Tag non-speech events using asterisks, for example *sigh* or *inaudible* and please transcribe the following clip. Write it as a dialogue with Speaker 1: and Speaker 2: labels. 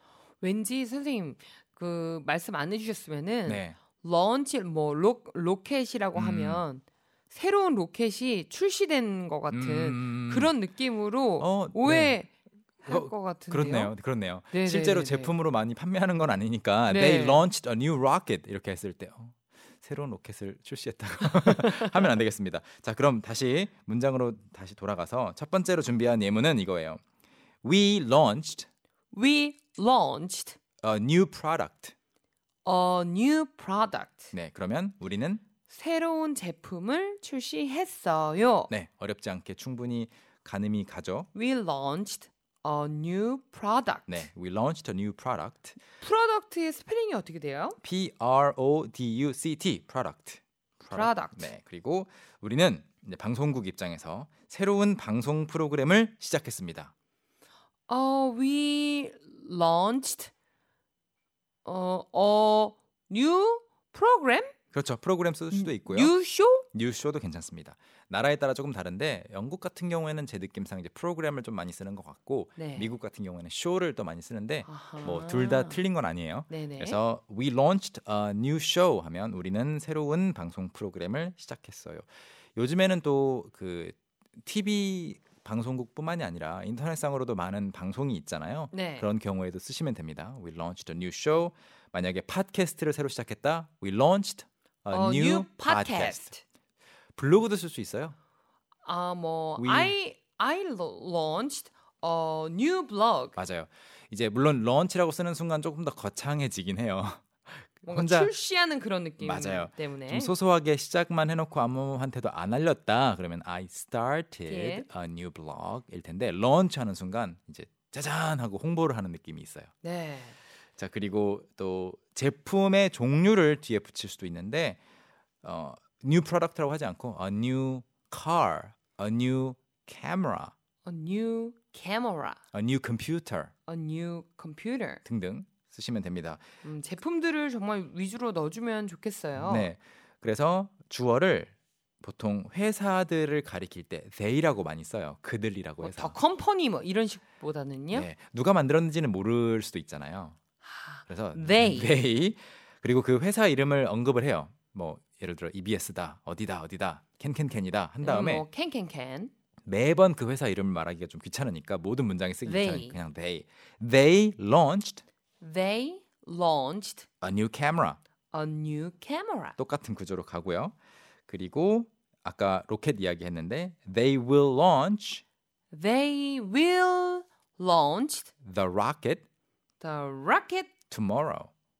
Speaker 1: 왠지 선생님 그 말씀 안 해주셨으면은
Speaker 2: 네.
Speaker 1: 런치 뭐 로, 로켓이라고
Speaker 2: 음.
Speaker 1: 하면 새로운 로켓이 출시된 것 같은
Speaker 2: 음.
Speaker 1: 그런 느낌으로
Speaker 2: 어,
Speaker 1: 오해 할
Speaker 2: 어,
Speaker 1: 것 같은데요.
Speaker 2: 그렇네요. 그렇네요.
Speaker 1: 네,
Speaker 2: 실제로
Speaker 1: 네, 네, 네.
Speaker 2: 제품으로 많이 판매하는 건 아니니까
Speaker 1: 네.
Speaker 2: they launched a new rocket 이렇게 했을 때 어, 새로운 로켓을 출시했다고 *laughs* 하면 안 되겠습니다. 자, 그럼 다시 문장으로 다시 돌아가서 첫 번째로 준비한 예문은 이거예요. We launched
Speaker 1: We launched
Speaker 2: a new product.
Speaker 1: a new product.
Speaker 2: 네, 그러면 우리는
Speaker 1: 새로운 제품을 출시했어요.
Speaker 2: 네, 어렵지 않게 충분히 가늠이 가죠.
Speaker 1: We launched a new product.
Speaker 2: 네, we launched a new product.
Speaker 1: 프로덕트의 스펠링이 어떻게 돼요?
Speaker 2: P R O D U C T product.
Speaker 1: Product.
Speaker 2: 네, 그리고 우리는 이제 방송국 입장에서 새로운 방송 프로그램을 시작했습니다.
Speaker 1: 어, we launched 어, a new program,
Speaker 2: 그렇죠. 프로그램 쓸 수도 있고요.
Speaker 1: new show.
Speaker 2: 뉴스쇼도 괜찮습니다. 나라에 따라 조금 다른데 영국 같은 경우에는 제 느낌상 이제 프로그램을 좀 많이 쓰는 것 같고
Speaker 1: 네.
Speaker 2: 미국 같은 경우에는 쇼를 또 많이 쓰는데
Speaker 1: 아하.
Speaker 2: 뭐 둘 다 틀린 건 아니에요.
Speaker 1: 네네.
Speaker 2: 그래서 we launched a new show 하면 우리는 새로운 방송 프로그램을 시작했어요. 요즘에는 또 그 TV 방송국뿐만이 아니라 인터넷상으로도 많은 방송이 있잖아요.
Speaker 1: 네.
Speaker 2: 그런 경우에도 쓰시면 됩니다. We launched a new show. 만약에 팟캐스트를 새로 시작했다. We launched a,
Speaker 1: a
Speaker 2: new, podcast. 블로그도 쓸 수 있어요.
Speaker 1: 아, 뭐
Speaker 2: We-
Speaker 1: I I launched a new blog.
Speaker 2: 맞아요. 이제 물론 런치라고 쓰는 순간 조금 더 거창해지긴 해요.
Speaker 1: 뭔가
Speaker 2: 혼자-
Speaker 1: 출시하는 그런 느낌
Speaker 2: 맞아요.
Speaker 1: 때문에
Speaker 2: 좀 소소하게 시작만 해놓고 아무한테도 안 알렸다. 그러면 I started
Speaker 1: 예.
Speaker 2: a new blog일 텐데 런치하는 순간 이제 짜잔 하고 홍보를 하는 느낌이 있어요.
Speaker 1: 네.
Speaker 2: 자 그리고 또 제품의 종류를 뒤에 붙일 수도 있는데 어, new product라고 하지 않고 a new car, a new camera,
Speaker 1: a new camera,
Speaker 2: a new computer
Speaker 1: a new computer.
Speaker 2: 등등 쓰시면 됩니다.
Speaker 1: 음, 제품들을 정말 위주로 넣어주면 좋겠어요.
Speaker 2: 네. 그래서 주어를 보통 회사들을 가리킬 때 they라고 많이 써요. 그들이라고
Speaker 1: 뭐,
Speaker 2: 해서.
Speaker 1: 더 컴퍼니 뭐 이런 식보다는요.
Speaker 2: 네. 누가 만들었는지는 모를 수도 있잖아요. 그래서
Speaker 1: they.
Speaker 2: 그리고 그 회사 이름을 언급을 해요. 뭐 예를 들어 EBS다. 어디다 어디다. 그 캔캔캔이다. 한 다음에
Speaker 1: 뭐 캔캔캔.
Speaker 2: 매번 그 회사 이름을 말하기가 좀 귀찮으니까 모든 문장에 쓰기
Speaker 1: They.
Speaker 2: 귀찮으니까 그냥 they. They launched
Speaker 1: They launched
Speaker 2: a new camera.
Speaker 1: a new camera.
Speaker 2: 똑같은 구조로 가고요. 그리고 아까 로켓 이야기했는데 they will launch
Speaker 1: They will launch
Speaker 2: the rocket
Speaker 1: the rocket
Speaker 2: tomorrow.